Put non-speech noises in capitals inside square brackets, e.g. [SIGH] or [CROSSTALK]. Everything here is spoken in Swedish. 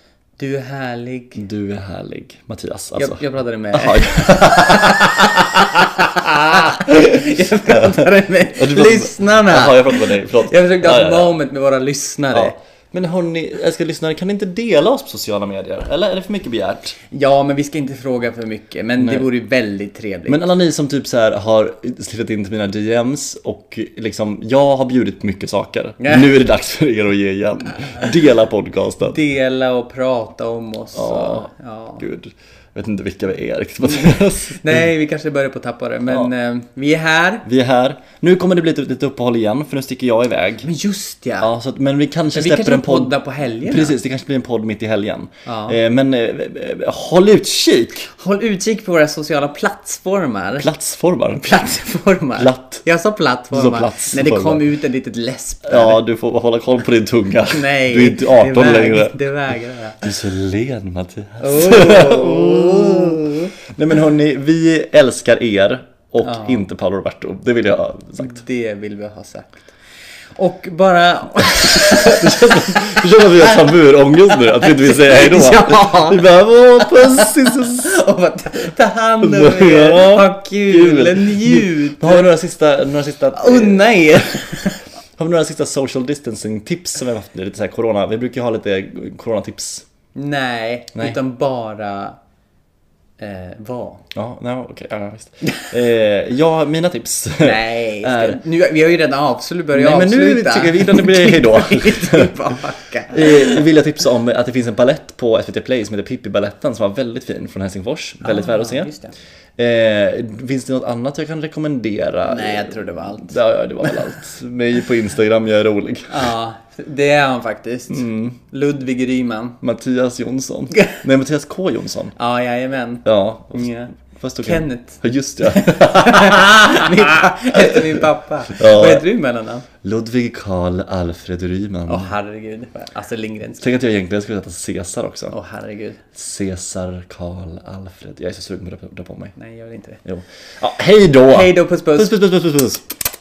Du är härlig. Du är härlig, Mattias. Jag, Alltså. jag pratade med... Ja, jag pratade med [LAUGHS] ja, du pratar- lyssnarna. Jaha, jag, jag pratar med dig. Förlåt. försökte ha ett moment med våra lyssnare. Ja. Ja. Men hörni, älskade lyssnare, kan ni inte dela oss på sociala medier? Eller är det för mycket begärt? men vi ska inte fråga för mycket. Men Nej. det vore ju väldigt trevligt. Men alla ni som typ så här har slittit in till mina DMs och liksom, jag har bjudit på mycket saker. Ja. Nu är det dags för er att ge igen. Dela podcasten. Dela och prata om oss. och- Ja, ja. gud. vet inte vilka vi är [LAUGHS] riktigt Mattias. Nej, vi kanske börjar på att tappa det, men eh, vi är här. Vi är här. Nu kommer det bli ett litet uppehåll igen för nu sticker jag iväg. Men just ja! Ja, så att, men vi kanske Men vi släpper kanske en podd. poddar på helgerna. Precis, det kanske blir en podd mitt i helgen. Ja. Eh, men eh, eh, håll utkik! Håll utkik på våra sociala plattformar. Platsformar. plattformar. Platt. Jag sa Du plattformar. När sa plattformar. det kom ut en litet läsp där. Ja, du får hålla koll på din tunga. [LAUGHS] Nej, du är inte 18 det väg- längre. Det vägrar jag. Du är så len Mattias. Oh. Oh. Nej men hörni, vi älskar er och inte Paolo Roberto. Det vill jag ha sagt. Det vill vi ha sagt. Och bara... [LAUGHS] Jag känner att vi har tamburångest nu, att vi inte vill säga hejdå. [LAUGHS] Ja. Vi bara åh puss, puss, puss. Och bara, ta, ta hand om er, Ja, ha kul, njut, Har vi några sista, några sista, eh, unna er. har vi några sista social distancing tips som vi har haft nu? Lite så här corona, vi brukar ju ha lite coronatips. [LAUGHS] Nej, Nej. utan bara eh, vara. Ja, nej, okej, ja [LAUGHS] visst. Eh, ja, mina tips. Nej, ska, är- nu, vi har ju redan avslutat, nu börjar Nej, jag men nu avsluta. tycker vi- innan [LAUGHS] det blir hejdå. Tillbaka. Eh, vill jag tipsa om att det finns en ballett på SVT Play som heter Pippi-balletten som var väldigt fin från Helsingfors. Väldigt värd att se. Ah, just Eh, finns det något annat jag kan rekommendera? Nej, jag tror det var allt. Ja, ja, det var väl allt. Mig på Instagram, jag är rolig. Ja, det är han faktiskt. Ludvig Ryman. [LAUGHS] Mattias Jonsson. Nej, Mattias K Jonsson. Ja, jajamän. Ja. Ja. Fast okej. Kenneth. Ja, just ja. [LAUGHS] Min pa- [LAUGHS] Efter min pappa. Ja. Vad heter du i mellannamn? Ludvig Karl Alfred Ryman. Åh herregud. Astrid Lindgrens. Tänk att jag egentligen skulle heta Cesar också. Åh herregud. Cesar Karl Alfred. Jag är så sugen på att dra på mig. Nej, gör inte det. Jo. Ja, hej då! Hej då, puss puss. Puss, puss, puss, puss, puss.